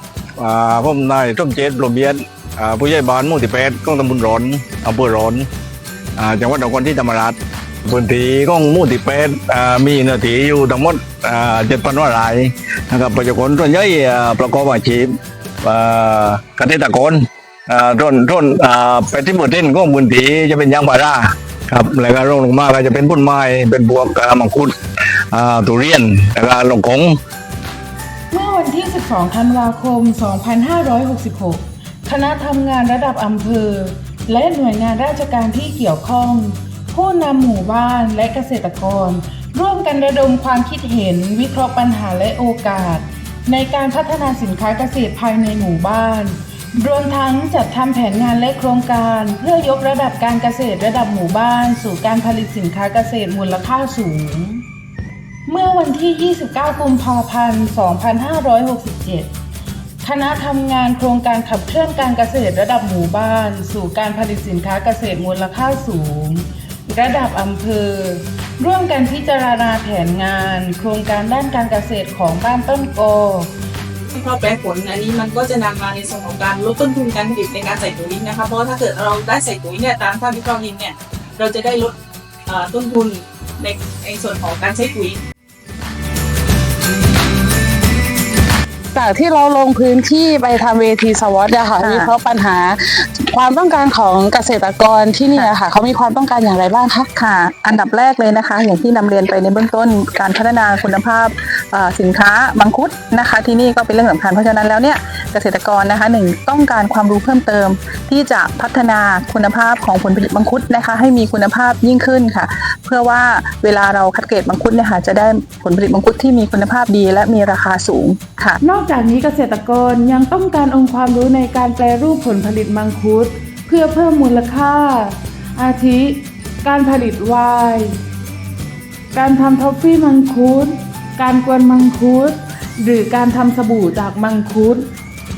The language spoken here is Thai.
อ่าผมนายต้มเจษโรเบียนอ่าผู้ใหญ่บ้านหมู่ที่แปดของตำบลร้อนอำเภอร้อนอ่าจังหวัดนครที่ธรรมราชพื้นที่ของหมู่ที่แปดอ่ามีเนื้อที่อยู่ทั้งหมดเจ็ดพันว่าไร่นะครับประชากรส่วนใหญ่อ่าประกอบอาชีพอ่าเกษตรกรอ่าต้นต้นแปดที่เปอร์เซ็นต์ของพื้นที่จะเป็นยางพาราครับแล้วก็ลงลงมาก็จะเป็นต้นไม้เป็นบวกมังคุดอ่าตุเรียนแล้วก็ลงกง วันที่ 12 ธันวาคม 2566 คณะทำงานระดับอำเภอ และหน่วยงานราชการที่เกี่ยวข้อง ผู้นำหมู่บ้านและเกษตรกร ร่วมกันระดมความคิดเห็น วิเคราะห์ปัญหาและโอกาส ในการพัฒนาสินค้าเกษตรภายในหมู่บ้านรวมทั้งจัดทำแผนงานและโครงการ เพื่อยกระดับการเกษตรระดับหมู่บ้าน สู่การผลิตสินค้าเกษตรมูลค่าสูง เมื่อวันที่ 29 กุมภาพันธ์ 2567 คณะทำงานโครงการขับเคลื่อนการเกษตรระดับหมู่บ้าน สู่การผลิตสินค้าเกษตรมูลค่าสูง ระดับอำเภอ ร่วมกันพิจารณาแผนงาน โครงการด้านการเกษตรของบ้านต้นกอวิเคราะห์แปรผลอันนี้มันก็จะนำมาในส่วนของการลดต้นทุนการผลิตในการใส่ปุ๋ยนะคะเพราะถ้าเกิดเราได้ใส่ปุ๋ยเนี่ยตามท่านวิเคราะห์ดินเนี่ยเราจะได้ลดต้นทุนในในส่วนของการใช้ปุ๋ย จากที่เราลงพื้นที่ไปทำเวทีสวอตอะค่ะค่ะ วิเคราะห์ปัญหา ความต้องการของเกษตรกรที่เนี่ยค่ะเขามีความต้องการอย่างไรบ้างคะ ค่ะอันดับแรกเลยนะคะ อย่างที่นำเรียนไปในเบื้องต้นการพัฒนาคุณภาพเอ่อสินค้ามังคุดนะคะ ที่นี่ก็เป็นเรื่องสำคัญเพราะฉะนั้นแล้วเนี่ย เกษตรกรนะคะหนึ่งต้องการความรู้เพิ่มเติม ที่จะพัฒนาคุณภาพของผลผลิตมังคุดนะคะ ให้มีคุณภาพยิ่งขึ้นค่ะ เพื่อว่าเวลาเราคัดเกรดมังคุดเนี่ยค่ะจะได้ผลผลิตมังคุดที่มีคุณภาพดีและมีราคาสูงค่ะ นอกจากนี้เกษตรกรยังต้องการองค์ความรู้ในการแปรรูปผลผลิตมังคุด เพื่อเพิ่มมูลค่า อาทิ การผลิตไวน์การทำท็อฟฟี่มังคุดการกวนมังคุดหรือการทำสบู่จากมังคุด